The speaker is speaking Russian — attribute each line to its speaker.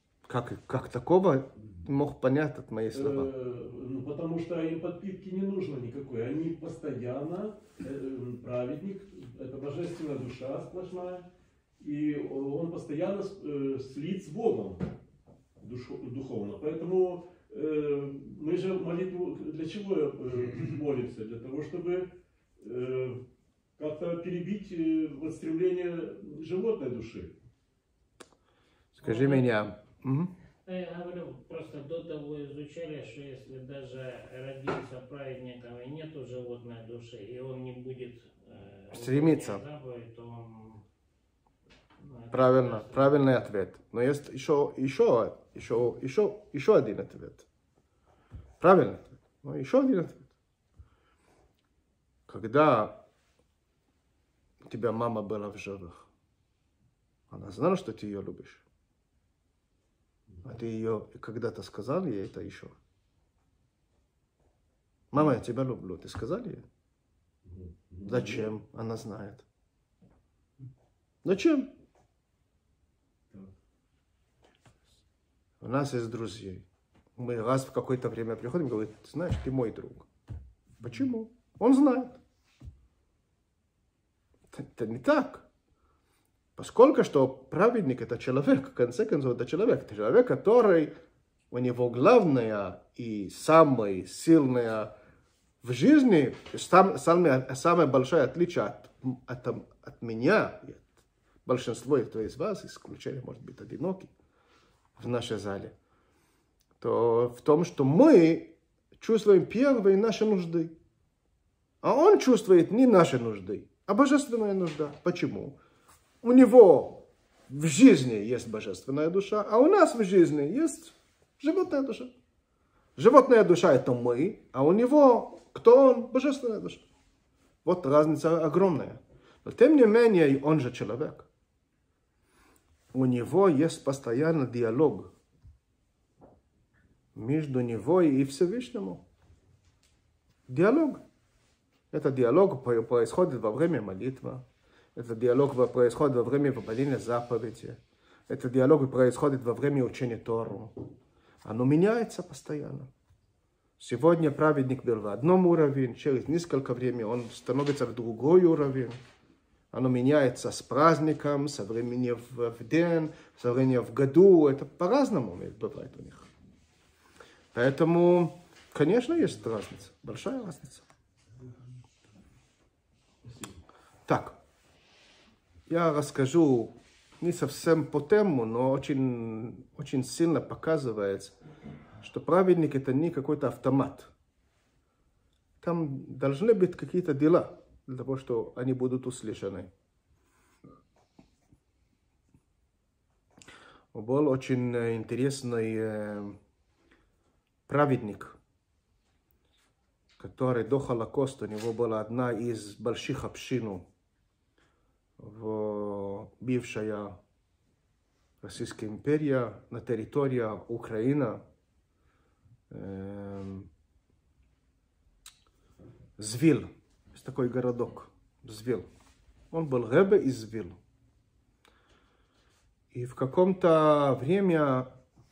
Speaker 1: Как, как такого мог понять от моей слова?
Speaker 2: Э, ну, потому что им подпитки не нужно никакой. Они постоянно, э, праведник, это божественная душа сплошная, и он постоянно э, слит с Богом духовно. Поэтому э, мы же молитву для чего э, молимся? Для того, чтобы э, как-то перебить э, вот стремление животной души.
Speaker 1: Скажи ну, меня.
Speaker 3: Угу. Я говорю, просто до того изучали, что если даже родился праведником и нету животной души, и он не будет
Speaker 1: э, стремиться,
Speaker 3: заповедь, то он...
Speaker 1: Ну, Правильно, правильный ответ. Но есть еще, еще, еще, еще, еще один ответ. Правильный ответ. Но еще один ответ. Когда у тебя мама была в живых, она знала, что ты ее любишь. А ты ее когда-то сказал ей это еще? Мама, я тебя люблю. Ты сказал ей? Зачем? Она знает. Зачем? У нас есть друзья. Мы раз в какое-то время приходим и говорим, знаешь, ты мой друг. Почему? Он знает. Это не так. Поскольку что праведник это человек, в конце концов это человек. Это человек, который у него главная и самая сильная в жизни, сам, самое, самое большое отличие от, от, от меня, большинства из вас, исключая, может быть, одинокий в нашей зале, то в том, что мы чувствуем первые наши нужды. А он чувствует не наши нужды, а божественная нужда. Почему? у него в жизни есть божественная душа, а у нас в жизни есть животная душа. Животная душа это мы, а у него кто он? Божественная душа. Вот разница огромная. Но тем не менее, он же человек. У него есть постоянный диалог между него и Всевышнему. Диалог. Это диалог происходит во время молитвы. Это диалог происходит во время выполнения заповеди. Это диалог происходит во время учения Тору. Оно меняется постоянно. Сегодня праведник был в одном уровне, через несколько времени он становится в другой уровень. Оно меняется с праздником, со времени в, в день, со времени в году. Это по-разному бывает у них. Поэтому, конечно, есть разница, большая разница. Так, я расскажу не совсем по тему, но очень, очень сильно показывает, что праведник это не какой-то автомат. Там должны быть какие-то дела для того, что они будут услышаны. Был очень интересный э, праведник, который до Холокоста, у него была одна из больших общин в бывшая Российская империя на территории Украины. Эм, Звил, есть такой городок, Звил. Он был Ребе из Звил. И в каком-то время